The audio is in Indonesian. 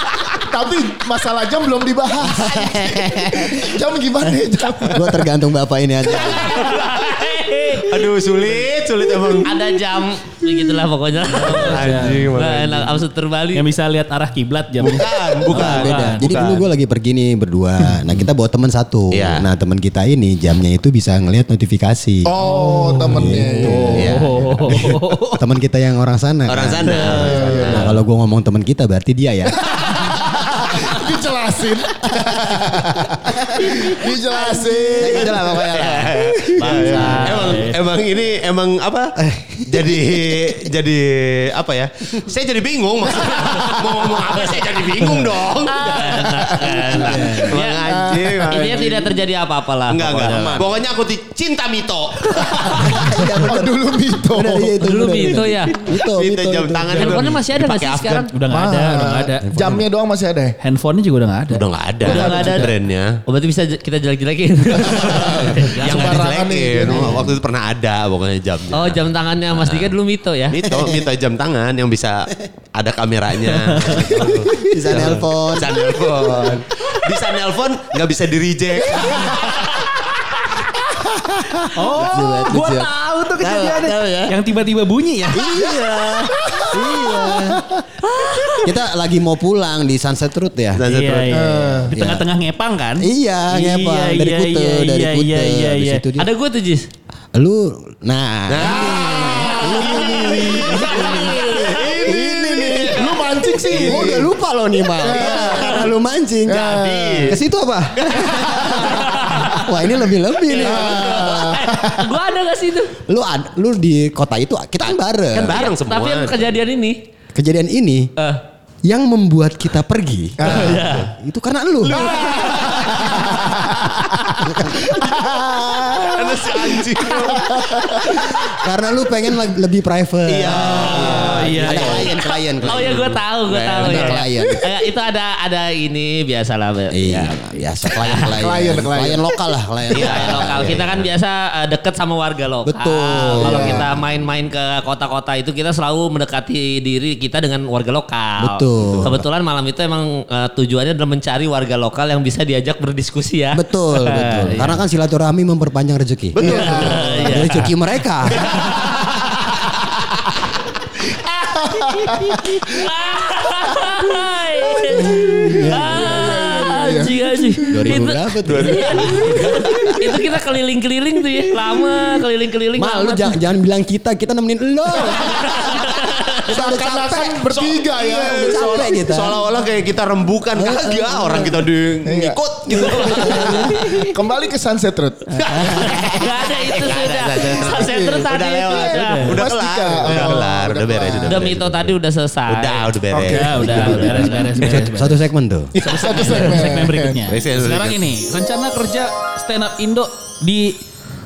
tapi masalah jam belum dibahas. jam gimana ya, jam? Gue tergantung bapak ini aja. Aduh sulit, sulit emang. Ada jam begitulah pokoknya. Anjing, Nah, makanya. enak Absutur Bali. Yang bisa lihat arah kiblat jam. Bukan, bukan. Beda. Jadi Bukan. dulu gue lagi pergi nih berdua. Nah kita bawa teman satu. Iya. Nah teman kita ini jamnya itu bisa ngelihat notifikasi. Oh, Gitu. temennya. Oh. Iya. Oh, Teman kita yang orang sana. Orang kan? sana. Nah kalau gue ngomong teman kita berarti dia ya. Dijelasin. Dijelasin. Gitu lah pokoknya lah. Emang emang ini emang apa? Jadi jadi apa ya? Saya jadi bingung maksudnya. Mau ngomong apa saya jadi bingung dong. Emang anjing. emang Ya, Iya. Ini anjing. tidak terjadi apa-apa lah. Enggak, enggak. pokoknya. Pokoknya aku ti- cinta Mito. Oh, dulu Mito. Bener, iya, itu Dulu bener. Mito ya. Mito, Mito jam Mito. tangan. Handphonenya masih ada nggak Dipakai sih Afgan. sekarang? Udah nggak ada, udah nggak ada. Ah. Jamnya doang masih ada ya? Handphonenya juga udah nggak ada. Udah enggak ada. Udah nggak ada. trennya. Oh, berarti bisa j- kita jelek-jelekin. Yang Yang- enggak sembarangan nih, dijelekin. gini. Waktu itu pernah ada pokoknya jamnya. oh, jam tangannya Mas Dika dulu Mito ya. Mito, Mito jam tangan yang bisa ada kameranya. Bisa nelpon. Bisa nelpon. Bisa nelpon, nggak bisa di reject. Oh, Gua tahu tuh kejadiannya. Tahu, tahu ya. Yang tiba-tiba bunyi ya. Iya. Iya. Kita lagi mau pulang di Sunset Road ya. Dan Iya, seterusnya. iya. Di tengah-tengah ngepang kan? Eh, Iya, ngepang. Dari iya, Kute, iya, dari iya, Kute. Iya, iya, Habis iya. itu dia- Ada gue tuh Jis. Lu nah, Ini nih. Lu mancing sih. Gua udah lupa loh nih, Bang. Karena lu mancing. Iya. Jadi. Ke situ apa? Iya. Wah, ini lebih-lebih nih. gue ada gak sih itu? Lu ad- lu di kota itu kita kan bareng. Kan bareng semua. Tapi yang kejadian ini. Kejadian ini eh, yang membuat kita pergi Ah. itu karena lu. Karena si anjing. Karena lu pengen lag- lebih private. Iya. Iya, Ah, Ada iya. klien, klien, klien. oh ya gue tahu, gue Nah, tahu Ada ya. klien. Eh, itu ada ada ini biasalah. Be. Iya, biasa klien, klien. Klien, klien. Klien lokal lah, klien. Iya, lokal. Kita kan biasa eh, deket sama warga lokal. Betul. Kalau Iya. kita main-main ke kota-kota itu kita selalu mendekati diri kita dengan warga lokal. Betul. Kebetulan malam itu emang eh, tujuannya adalah mencari warga lokal yang bisa diajak berdiskusi ya. Betul, betul. Karena kan silaturahmi memperpanjang rezeki. Iya. Betul. Rezeki mereka. Ah, Anjing anjing. 2000 Itu berapa tuh? itu kita keliling-keliling tuh ya. Lama keliling-keliling. Mal, lu lama. jangan, jangan bilang kita, kita nemenin lo. Udah capek, Seakan-akan bertiga ya. udah capek kita. Seolah-olah kayak Iya, kita Iya. rembukan kagak orang kita di ngikut gitu. Kembali ke Sunset Road. Gak ada itu sudah. Sunset Udah Road tadi Udah itu lewat, udah. udah, udah Mas Dika. kelar, udah Oh, kelar, udah udah beres, kelar. Udah beres. mito tadi udah selesai. Udah, udah beres. Oke. Ya udah, beres, beres, beres, beres. Satu segmen tuh. Satu Segmen segmen. berikutnya. Beres, beres, Sekarang beres. ini rencana kerja stand up Indo di